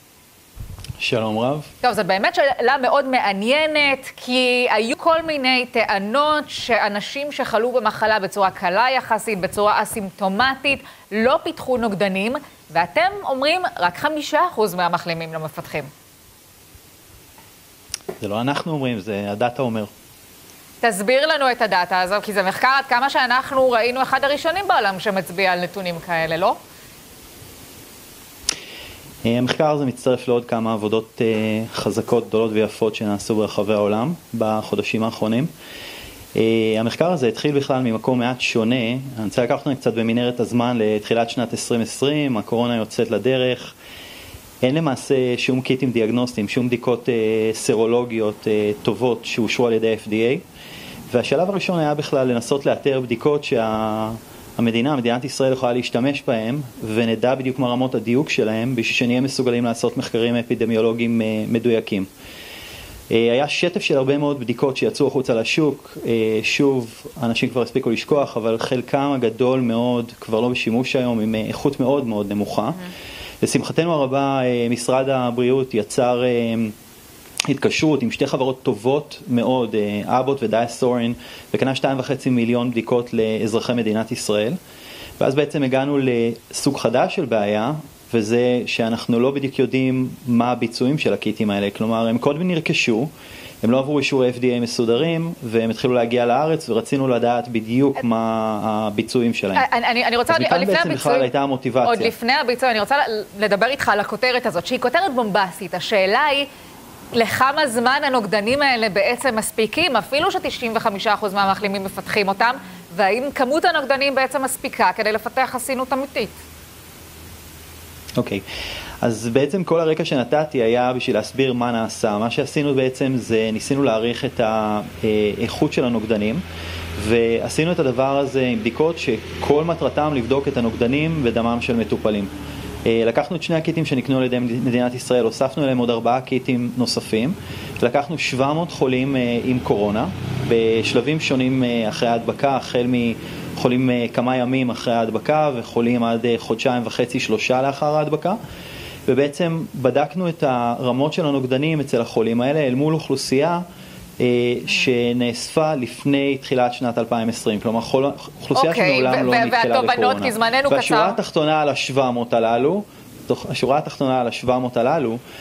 שלום רב. טוב, זו באמת שאלה מאוד מעניינת, כי היו כל מיני טענות שאנשים שחלו במחלה בצורה קלה יחסית, בצורה אסימפטומטית, לא פיתחו נוגדנים, ואתם אומרים רק חמישה אחוז מהמחלימים לא מפתחים. זה לא אנחנו אומרים, זה הדאטה אומר. תסביר לנו את הדאטה הזו, כי זה מחקר עד כמה שאנחנו ראינו אחד הראשונים בעולם שמצביע על נתונים כאלה, לא? אה, המחקר הזה מצטרף לעוד כמה עבודות אה, חזקות, גדולות ויפות שנעשו ברחבי העולם בחודשים האחרונים. אה, המחקר הזה התחיל בכלל ממקום מעט שונה, אני רוצה לקחת אותנו קצת במנהרת הזמן לתחילת שנת 2020, הקורונה יוצאת לדרך, אין למעשה שום קיטים דיאגנוסטיים, שום בדיקות סרולוגיות טובות שאושרו על ידי FDA, והשלב הראשון היה בכלל לנסות לאתר בדיקות שה... המדינה, מדינת ישראל יכולה להשתמש בהם ונדע בדיוק מה רמות הדיוק שלהם בשביל שנהיה מסוגלים לעשות מחקרים אפידמיולוגיים אה, מדויקים. אה, היה שטף של הרבה מאוד בדיקות שיצאו החוצה לשוק, אה, שוב, אנשים כבר הספיקו לשכוח, אבל חלקם הגדול מאוד כבר לא בשימוש היום, עם איכות מאוד מאוד נמוכה. Mm-hmm. לשמחתנו הרבה, משרד הבריאות יצר התקשרות עם שתי חברות טובות מאוד, אה, אבוט ודייסטורין, וקנה 2.5 מיליון בדיקות לאזרחי מדינת ישראל. ואז בעצם הגענו לסוג חדש של בעיה, וזה שאנחנו לא בדיוק יודעים מה הביצועים של הקיטים האלה. כלומר, הם קודם נרכשו, הם לא עברו אישורי FDA מסודרים, והם התחילו להגיע לארץ, ורצינו לדעת בדיוק מה הביצועים שלהם. אני, אני רוצה, אז מכאן בעצם בכלל הייתה המוטיבציה. עוד לפני הביצוע, אני רוצה לדבר איתך על הכותרת הזאת, שהיא כותרת בומבסית. השאלה היא... לכמה זמן הנוגדנים האלה בעצם מספיקים, אפילו ש-95% מהמחלימים מפתחים אותם, והאם כמות הנוגדנים בעצם מספיקה כדי לפתח חסינות אמיתית? אוקיי. אז בעצם כל הרקע שנתתי היה בשביל להסביר מה נעשה. מה שעשינו בעצם זה ניסינו להעריך את האיכות של הנוגדנים. ועשינו את הדבר הזה עם בדיקות שכל מטרתם לבדוק את הנוגדנים בדמם של מטופלים. אה, לקחנו את שני הקיטים שנקנו על ידי מדינת ישראל, הוספנו אליהם עוד ארבעה קיטים נוספים, לקחנו 700 חולים אה, עם קורונה, בשלבים שונים אה, אחרי ההדבקה, החל מחולים כמה ימים אחרי ההדבקה וחולים עד חודשיים וחצי, שלושה לאחר ההדבקה. ובעצם בדקנו את הרמות של הנוגדנים אצל החולים האלה אל מול אוכלוסייה אה, שנאספה לפני תחילת שנת 2020, כלומר אוכלוסייה okay, אוקיי, שמעולם לא נתקלה בקורונה. כי זמננו קצר. והשורה התחתונה על ה-700 הללו, השורה התחתונה על ה-700 הללו,